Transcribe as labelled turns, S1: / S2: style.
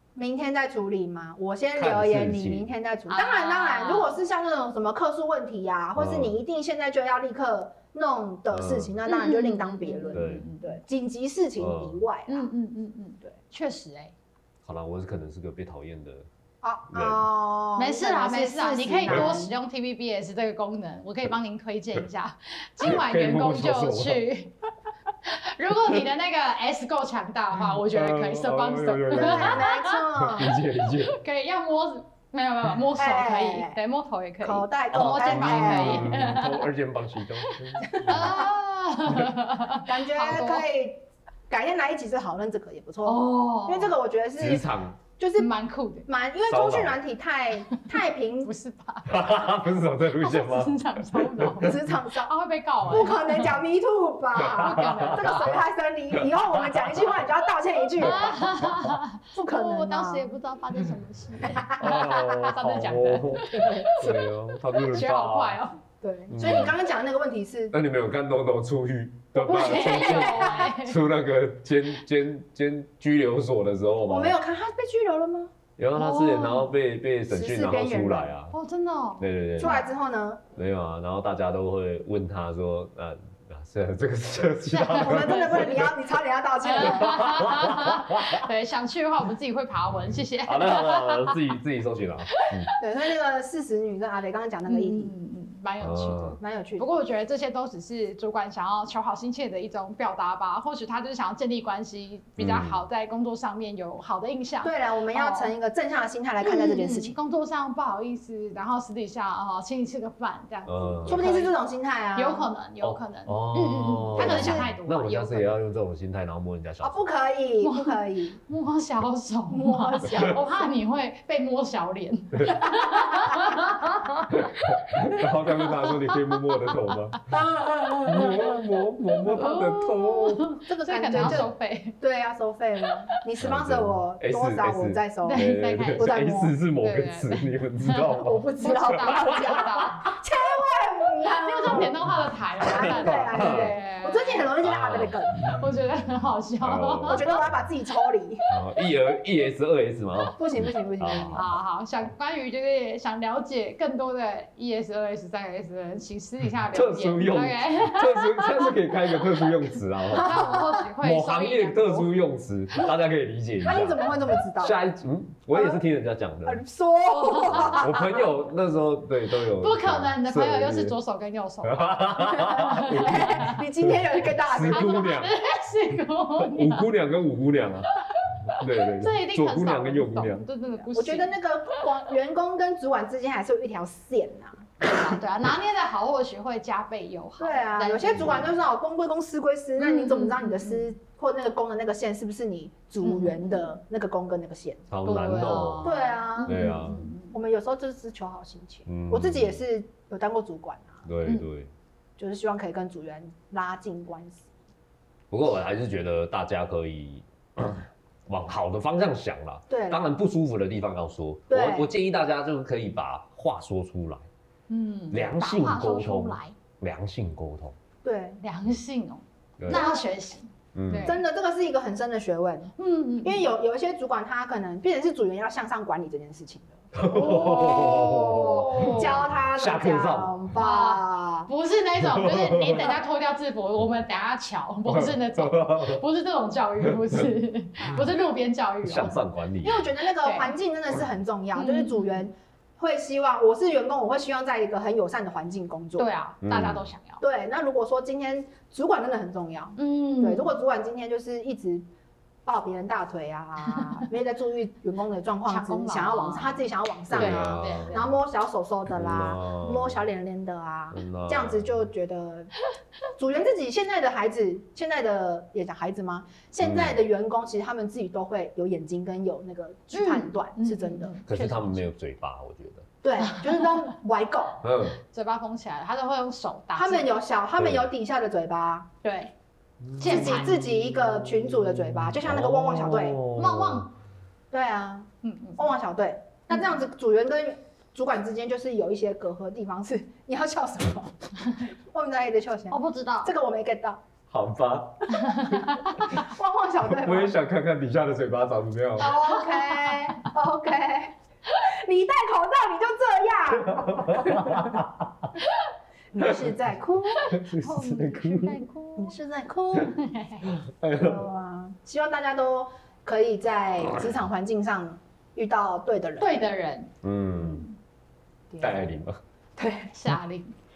S1: 明天再处理吗？我先
S2: 看
S1: 留言，
S2: 事
S1: 你
S2: 情
S1: 明天再处理。
S3: 啊
S1: 当然，当然，如果是像那种什么客诉问题呀、啊，或是
S2: 嗯
S1: 你一定现在就要立刻弄的事
S3: 嗯
S1: 情，那当然就另当别论。嗯
S2: 对
S1: 对，紧急事情以外啊啦
S3: 嗯嗯嗯嗯，对，确实哎，
S2: 好了，我是可能是个被讨厌的，
S1: 好
S2: 对
S1: 哦，
S3: 没事啦，没事啦，
S1: 啊，
S3: 你可以
S2: 男
S3: 多使用 TVBS 这个功能，我可以帮您推荐一 下。今晚
S2: 可以
S3: 员工
S2: 摸摸
S3: 就
S2: 手吗
S3: 去。 如果你的那个 S 够强大的话，我觉得可以 s
S2: 呃
S3: p o n
S2: 有有有
S1: 对，
S2: 有
S1: 没错。
S2: 理解理解。
S3: 可以要摸没有没有，摸手可以
S1: 哎，
S3: 对，摸头也可以。
S1: 口袋
S3: 哦
S1: 口袋
S3: 肩膀也可以
S1: 哎
S2: 嗯头二肩膀启动。
S3: 啊，
S1: 感觉
S3: 好多
S1: 可以改天来一集是讨论这个也不错，
S3: 哦，
S1: 因为这个我觉得
S2: 职
S1: 是
S2: 场
S1: 就是
S3: 蛮酷的，
S1: 蛮，因为
S2: 骚
S1: 通讯
S2: 扰
S1: 软体太太 平
S3: 不是吧？哦
S2: 不是走这路线吗？
S3: 职场骚扰，
S1: 职场上，
S3: 他会被告
S1: 不
S3: 哎。
S1: 可能讲 me too
S3: 不可
S1: 吧？
S3: 能
S1: 这个损害生理，以后我们讲一句话你就要道歉一句，不可能、啊。
S3: 啊我当时也不知道发生什么事，
S2: 哦，
S3: 上次讲的
S2: 好哦对哦，他真的
S3: 学
S2: 棒
S3: 好快
S2: 啊。
S3: 哦。
S1: 对，
S2: 嗯
S1: 所以你刚刚讲的那个问题是，
S2: 那你们有看东东出狱的吧？
S3: 没有哎
S2: 出，出那个监监监拘留所的时候吗？
S1: 我没有看他被拘留了吗？
S2: 然后他之前
S3: 哦
S2: 然后被被审讯，
S1: 14
S2: 然后
S1: 边缘
S2: 出
S1: 人
S2: 来啊。
S3: 哦，真的哦，
S2: 对对对，
S1: 出来之后呢？
S2: 没有啊，然后大家都会问他说，呃，啊，这这个是其他
S3: 嗯
S1: 我们真的不能，你要你差点要道歉了。
S3: 对，想去的话，我们自己会爬文，谢谢。
S2: 好的好的好的，自己自己收起来。嗯，
S1: 对，所以那个事实女跟阿雷刚刚讲那个议题，
S3: 嗯，蛮有趣的。
S2: 啊
S1: 蛮有趣
S3: 不
S1: 的。
S3: 过我觉得这些都只是主管想要求好心切的一种表达吧，或许他就是想要建立关系比
S2: 嗯
S3: 较好，在工作上面有好的印象。
S1: 对了，我们要
S3: 哦
S1: 成一个正向的心态来看待这件事
S3: 嗯
S1: 情，
S3: 工作上不好意思，然后私底下哦请你吃个饭这样子，
S2: 嗯
S1: 说不定是这种心态啊。
S3: 有可能，有可能，嗯嗯
S2: 哦
S3: 嗯，他可能想太多吧，
S2: 那我们
S3: 有
S2: 下
S3: 可
S2: 次
S3: 能
S2: 也要用这种心态，然后摸人家小
S1: 哦，
S2: 手
S1: 不可以，不可以。
S3: 摸小手，
S1: 摸小，
S3: 我怕你会被摸小脸，
S2: 然后再问他说：“你可以摸摸我的头吗？”摸摸摸摸他的头。
S1: 这个
S3: 所以可能
S1: 感觉
S3: 要
S1: 就
S3: 收费。
S1: 对，要收费了。你 sponsor 我
S2: 对哎
S1: 多少，
S2: S-
S1: 我再收。
S3: 对再看
S1: 不再摸
S2: S 是某
S3: 对
S2: 个
S3: 对
S2: 词，你们知道
S1: 我
S2: 吗？
S1: 不知道，
S3: 不知 道，不知道，
S1: 嗯啊
S3: 你好像点到他的台了，
S1: 对
S3: 麻
S1: 对啊
S3: 烦
S1: 对
S3: 对
S1: 我最近很容易接到阿雷的梗，
S3: 我觉得很好笑。
S2: 哎呦
S1: 我觉得我要把自己抽离。
S2: 哦一而一 S 二 S 嘛。
S1: 不行不行不行，不行
S2: 好
S3: 好好，想关于就是想了解更多的 ES 二 S 三 E S 的人，请私底下留言。
S2: 特殊用
S3: OK，
S2: 特殊，下次可以开一个特殊用词啊，
S3: 那我或许会
S2: 某行业的
S3: 受益
S2: 特殊用词，大家可以理解一
S1: 那
S2: 下
S1: 你。怎么会这么知道？
S2: 下一集，嗯，我也是听人家讲的。
S1: 呃说我，
S2: 我朋友那时候对都有。
S3: 不可能，你的朋友又是
S2: 左。
S3: 左手跟右手，
S1: 哎你今天有一个大
S2: 十
S1: 师，
S2: 姑娘，
S3: 哎是 姑
S2: 五
S3: 娘，
S2: 姑娘跟五姑娘啊。对对
S3: 这一定
S2: 对，左
S3: 很
S2: 姑
S3: 少
S2: 娘跟
S3: 人
S2: 右
S3: 懂，
S2: 姑娘。
S3: 这真的不行。
S1: 我觉得那个广员工跟主管之间还是有一条线呐、
S3: 对啊，对啊，拿捏的好，或许会加倍友好。
S1: 对啊，
S3: 但
S1: 有些主管就说哦，公归公，私归私，那你怎么知道你的私或那个公的那个线是不是你组员的那个公跟那个线？
S2: 好
S3: 对啊
S2: 难哦、
S1: 对啊，
S2: 对啊
S3: 嗯
S1: 我们有时候就是求好心切。
S2: 嗯
S1: 我自己也是有当过主管啊，
S2: 对
S3: 嗯
S2: 对，
S1: 就是希望可以跟组员拉近关系。
S2: 不过我还是觉得大家可以嗯往好的方向想啦。
S1: 对啦
S2: 当然不舒服的地方要说。
S1: 对
S2: 我我建议大家就是可以把话说出来，
S3: 嗯
S2: 良性
S3: 把话说
S2: 沟
S3: 出
S2: 通
S3: 来，
S2: 良性沟通。
S1: 对，
S3: 良性哦，
S2: 对
S3: 那要学习。
S2: 嗯
S3: 对
S1: 真的这个是一个很深的学问，
S3: 嗯嗯，
S1: 因为有有一些主管他可能，变成是组员要向上管理这件事情的。
S3: 哦
S1: 教他
S2: 下课上
S1: 讲吧。
S3: 不是那种，就是你等下脱掉制服，我们等下瞧，不是那种，不是这种教育，不 是，不是路边教育
S2: 向
S3: 哦。
S2: 上管理。
S1: 因为我觉得那个环境真的是很重要，
S3: 对
S1: 就是组员会希望我是员工，我会希望在一个很友善的环境工作。
S3: 对啊，大家都想要。
S1: 对，那如果说今天主管真的很重要，
S3: 嗯，
S1: 对，如果主管今天就是一直抱别人大 腿啊，没有在注意员工的状况
S3: 抢功劳
S1: 之，
S3: 啊
S1: 想要往他自己想要往上
S3: 对
S2: 啊
S1: 啊，
S3: 对对
S1: 然后摸小手手的啦，
S2: 嗯啊
S1: 摸小脸脸的啊，
S2: 嗯啊
S1: 这样子就觉得组员自己现在的孩子，现在的也讲孩子吗？现在的员工其实他们自己都会有眼睛跟有那个去判断，
S3: 嗯
S1: 是真的。
S3: 嗯嗯
S2: 可是他们没有嘴巴，我觉得。
S1: 对，就是都歪 狗，
S2: 嗯，
S3: 嘴巴封起来了，他都会用手打字。
S1: 他们有小，他们有底下的嘴巴，
S3: 对
S1: 自
S3: 键
S1: 己
S3: 盘
S1: 自己一个群主的嘴巴，就像那个汪汪小队。
S2: 哦
S3: 旺旺，
S1: 对啊，
S3: 嗯嗯，
S1: 汪汪小队。那这样子，组员跟主管之间就是有一些隔阂的地方是， 你要笑什 么？我们在一直笑什
S3: 我
S1: 么？
S3: 哦不知道
S1: 这，个我没 get 到，
S2: 好吧，
S1: 汪汪小队吗。
S2: 我也想看看底下的嘴巴长什么样。
S3: 哦
S1: OK OK，你戴口罩你就这样，你是在哭，
S2: 是哭
S3: 哦在哭
S1: 你。是在哭，
S2: 哎
S1: 对
S2: 呦
S1: 啊， 希望大家都可以在职场环境上遇到对的人，
S3: 对的人，哦
S2: 嗯，戴爱玲吗？
S1: 对，
S3: 夏令